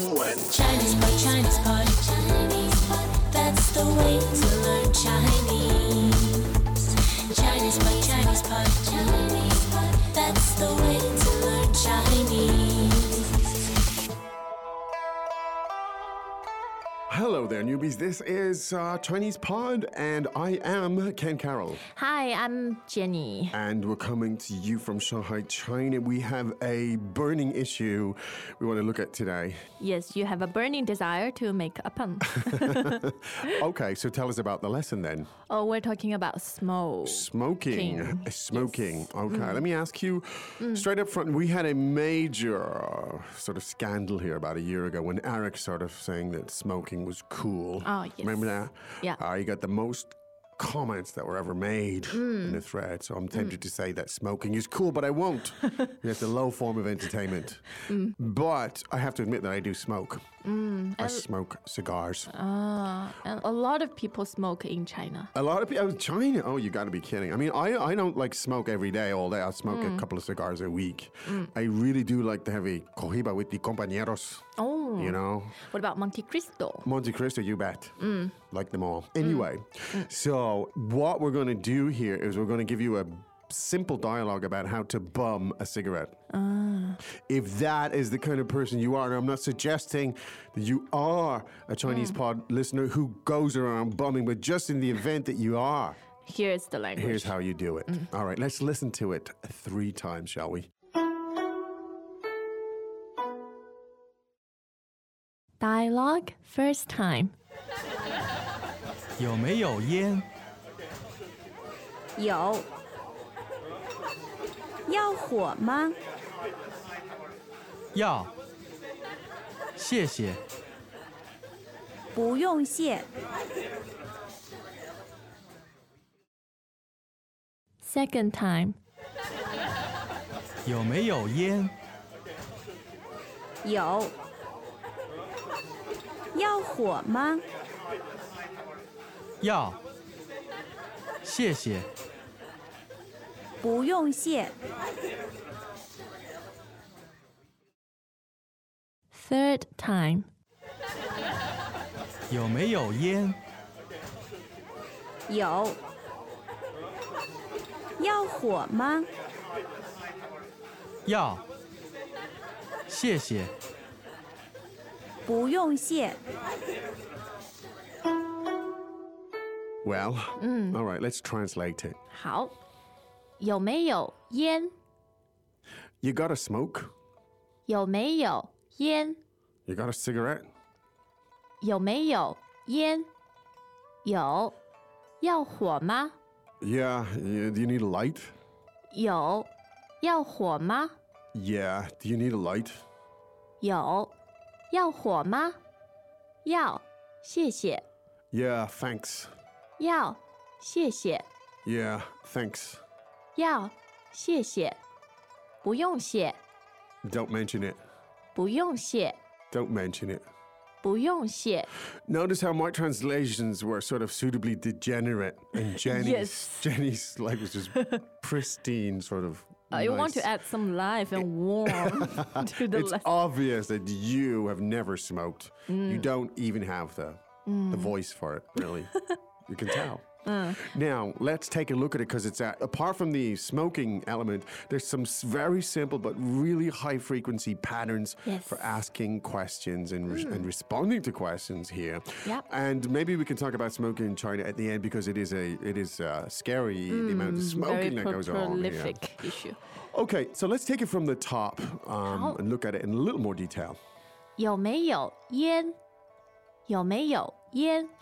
文。 Chinese pot, Chinese pot, Chinese pot. That's the way to learn Chinese. Chinese pot, Chinese pot, Chinese pot. That's the way to learn Chinese. Hello there, newbies. This is uh, Chinese Pod, and I am Ken Carroll. Hi, I'm Jenny. And we're coming to you from Shanghai, China. We have a burning issue we want to look at today. Yes, you have a burning desire to make a pun. Okay, so tell us about the lesson then. oh, we're talking about smoke. Smoking. King. Uh, Smoking. Okay, Mm. let me ask you straight up front. We had a major uh, sort of scandal here about a year ago when Eric sort of saying that smoking was cool. Oh, yes. Remember that? Yeah. Uh, you got the most comments that were ever made Mm. in the thread. So I'm tempted to say that smoking is cool, but I won't. it's a low form of entertainment. Mm. But I have to admit that I do smoke. I smoke cigars. Ah, and a lot of people smoke in China. A lot of people. Oh, China. Oh, you got to be kidding. I mean, I, I don't like smoke every day, all day. I smoke a couple of cigars a week. I really do like to have a cohiba with the compañeros, Oh, you know? what about Monte Cristo? Monte Cristo, you bet. Like them all. Anyway, so what we're going to do here is we're going to give you a simple dialogue about how to bum a cigarette. If that is the kind of person you are, and I'm not suggesting that you are a Chinese pod listener who goes around bumming, but just in the event that you are. Here's the language. Here's how you do it. Mm. All right, let's listen to it three times, shall we? 大 Dialogue first time. 有没有烟？有。要火吗？要。谢谢。不用谢。 Second time. 有没有烟？有。要火吗？要。谢谢。不用谢。 Third time. 有没有烟？有。要火吗？要。谢谢。不用谢。 Well, Mm. all right, let's translate it. 好，有没有烟？ You got a smoke? 有没有烟？ You got a cigarette? 有没有烟？有，要火吗？ Yeah. yeah. Do you need a light? 有，要火吗？ Yeah. Do you need a light? 有，要火吗？要，谢谢。 Yeah, thanks. 要，谢谢。 Yeah, thanks. 要，谢谢。不用谢， Don't mention it. 不用谢， Don't mention it. 不用谢。 Notice how my translations were sort of suitably degenerate, and Jenny's Yes. Jenny's like was just pristine, sort of. I want to nice. add some life and warm to the it's lesson. obvious that you have never smoked. You Mm. don't even have the the voice for it, really. you can tell. Uh. Now let's take a look at it because it's at, apart from the smoking element, there's some s- very simple but really high frequency patterns Yes. Mm. for asking questions and, re- and responding to questions here. Yep. And maybe we can talk about smoking in China at the end because it is a it is uh, scary the amount of Mm, Very smoking that pro- goes on. here. prolific issue. Okay, so let's take it from the top um, How- and look at it in a little more detail. 有没有烟？有没有烟？